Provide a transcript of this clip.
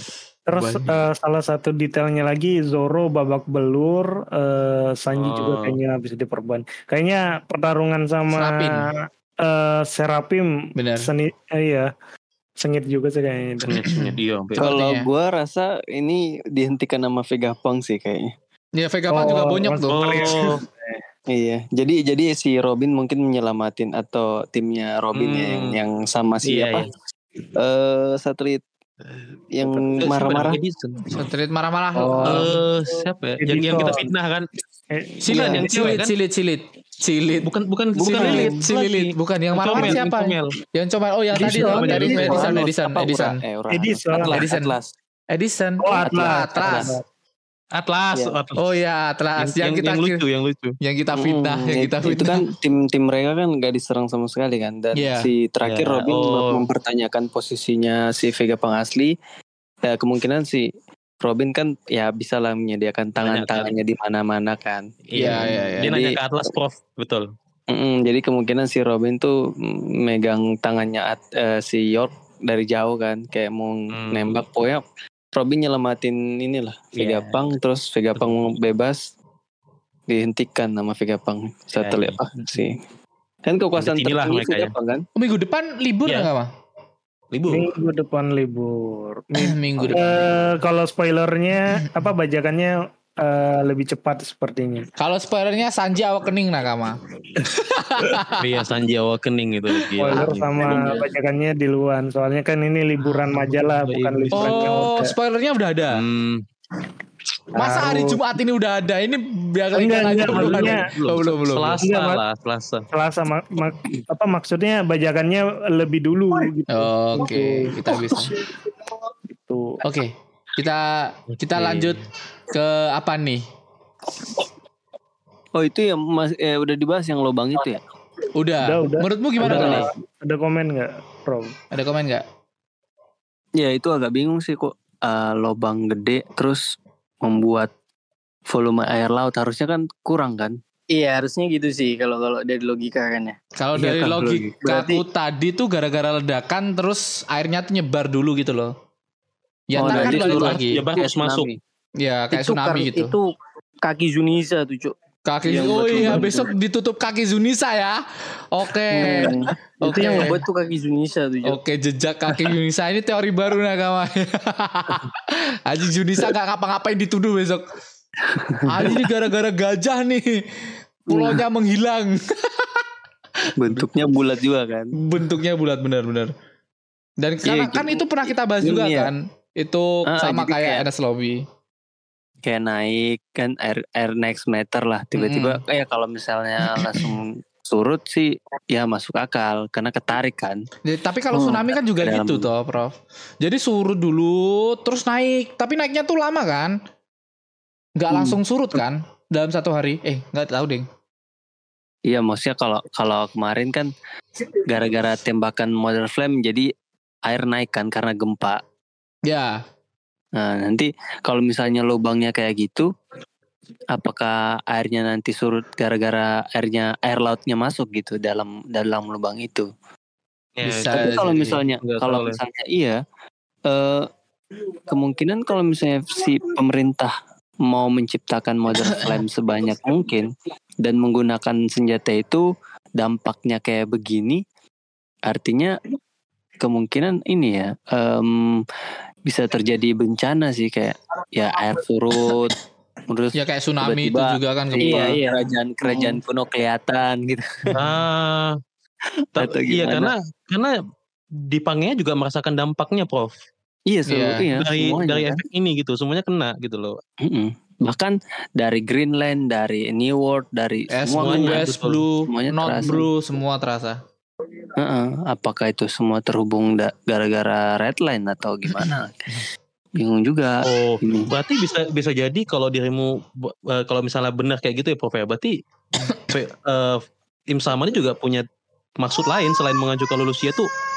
Terus Banyak. eh, salah satu detailnya lagi Zoro babak belur, eh, Sanji juga Oh. kayaknya bisa diperban. Kayaknya pertarungan sama Serapin. eh, Serapim Bener. seni eh, iya. Sengit juga sih kayaknya iya. Kalau gua rasa ini dihentikan sama Vegapunk sih kayaknya. Ya Vegapunk juga Oh, bonyok Mas- tuh. Oh, Iya, jadi jadi si Robin mungkin menyelamatin atau timnya Robin ya Hmm. yang yang sama si iya, apa? iya. Eh satelit yang Eh, marah-marah. Edison. Street marah-marah. Oh. Eh, Eh, siapa ya? Yang, yang kita Edison. fitnah kan? Eh, Silat iya. yang cewek Cilit, kan? cilit, cilit, cilit. Bukan bukan Bukan. Cilit, Lagi. cilit, bukan yang marah-marah Comel, siapa? Comel. Yang coba oh yang tadi Edison, tuh dari Edison. Edison, Uranus, Edison, apa, Edison. Ura- eh, Uranus. Edison. Atlas, Edison. Atlas. Edison. Oh, Atlas. Atlas. Atlas, Iya. Atlas. Oh ya, Atlas yang, yang, kita yang lucu, yang lucu. yang kita fitnah, Hmm, yang kita itu fitnah. kan tim tim mereka kan nggak diserang sama sekali kan dan Iya. si terakhir Iya, Robin oh. mempertanyakan posisinya si Vegapunk asli ya kemungkinan si Robin kan ya bisa lah menyediakan tangan tangannya di mana-mana kan Iya, iya, iya. Dia nanya ke Atlas, Prof. Betul. Mm-mm, jadi kemungkinan si Robin tuh mm, megang tangannya At- eh, si York dari jauh kan kayak mau Hmm. nembak pokoknya Robin nyelamatin inilah Iya. Vegapunk terus Vegapunk bebas dihentikan nama Vegapunk satelit Iya, apa sih kan kekuasaan tertinggi mereka ya. Vegapunk kan Oh, minggu depan libur Iya. nggak mah? Libur. Minggu depan libur. minggu depan. Eh, kalau spoilernya apa bajakannya eh, lebih cepat sepertinya. Kalau spoilernya Sanji Awakening Nakama. Iya, Sanji Awakening itu. Gila. Spoiler sama bajakannya di luar. Soalnya kan ini liburan majalah bukan liburan Oh, Yoga. spoilernya udah ada. Hmm, Masa hari. Jumat ini udah ada? Ini biar kali Enggak, enggak, belum Oh, belum belum. Selasa Enggak, lah, Selasa. Selasa mak- mak- apa maksudnya bajakannya lebih dulu gitu. Oke, kita bisa. Tuh. Oke, kita kita Oke. lanjut ke apa nih? oh itu ya mas eh, udah dibahas yang lobang itu ya Udah. Udah, udah. Menurutmu gimana ada, nih? ada komen nggak, Rob? Ada komen nggak? ya itu agak bingung sih kok eh, lobang gede terus membuat volume air laut harusnya kan kurang kan Iya, harusnya gitu sih kalau kalau dari logika kan ya. Kalau Iya dari kan, logika Berarti- aku tadi tuh gara-gara ledakan terus airnya tuh nyebar dulu gitu loh. Ya Oh, ntar kan balik lagi. Ya, Bang, harus masuk. Tsunami. Ya kayak itu tsunami gitu. Itu kaki Zunisa tuh, Cuk. Kaki yang oh iya besok ditutup kaki Zunisa ya. Oke. Hmm. Itu Oke. yang ngebuat tuh kaki Zunisa tuh, Cuk. Oke jejak kaki Yunisa ini teori baru nakama. Aji Junisa gak ngapa-ngapain dituduh besok. Aji ini gara-gara gajah nih. Pulaunya menghilang. bentuknya bulat juga kan Bentuknya bulat benar-benar. Dan karena Iya, kan gitu. itu pernah kita bahas juga Iya. kan. Itu Ah, sama kayak kayak- NS Lobby. Kayak naik kan air air next meter lah tiba-tiba kayak kalau misalnya langsung surut sih ya masuk akal karena ketarik kan. Ya, tapi kalau Oh, tsunami kan juga dalam- gitu toh, Prof. Jadi surut dulu, terus naik. Tapi naiknya tuh lama kan? Nggak Hmm. langsung surut kan? Dalam satu hari? Eh, nggak tahu deh. Iya maksudnya kalau kalau kemarin kan gara-gara tembakan Mother Flame jadi air naik kan karena gempa. Ya, Nah nanti kalau misalnya lubangnya kayak gitu, apakah airnya nanti surut gara-gara airnya air lautnya masuk gitu dalam dalam lubang itu? Ya, Bisa. Tapi kalau misalnya kalau misalnya iya, eh kemungkinan kalau misalnya si pemerintah mau menciptakan Mother Flame sebanyak mungkin dan menggunakan senjata itu dampaknya kayak begini, artinya kemungkinan ini ya em, bisa terjadi bencana sih kayak ya air surut, terus ya kayak tsunami itu Tiba-tiba, juga kan iya, gempa. iya, kerajaan kerajaan kuno kelihatan gitu. Ah, Atau iya karena karena di Pangea juga merasakan dampaknya, Prof. Iya, seluruh, Iya, iya, dari semuanya dari kan. efek ini gitu, semuanya kena gitu loh. Mm-mm. Bahkan dari Greenland, dari New World, dari Es semua Blue, semuanya, West. Blue, Semuanya Not terasa. Blue, semua terasa. Heeh, apakah itu semua terhubung gara-gara redline atau gimana? Bingung juga. Oh, Ini. berarti bisa bisa jadi kalau dirimu eh, kalau misalnya benar kayak gitu ya, Prof ya, berarti pe- eh, tim sama ini juga punya maksud lain selain mengajukan Lucia tuh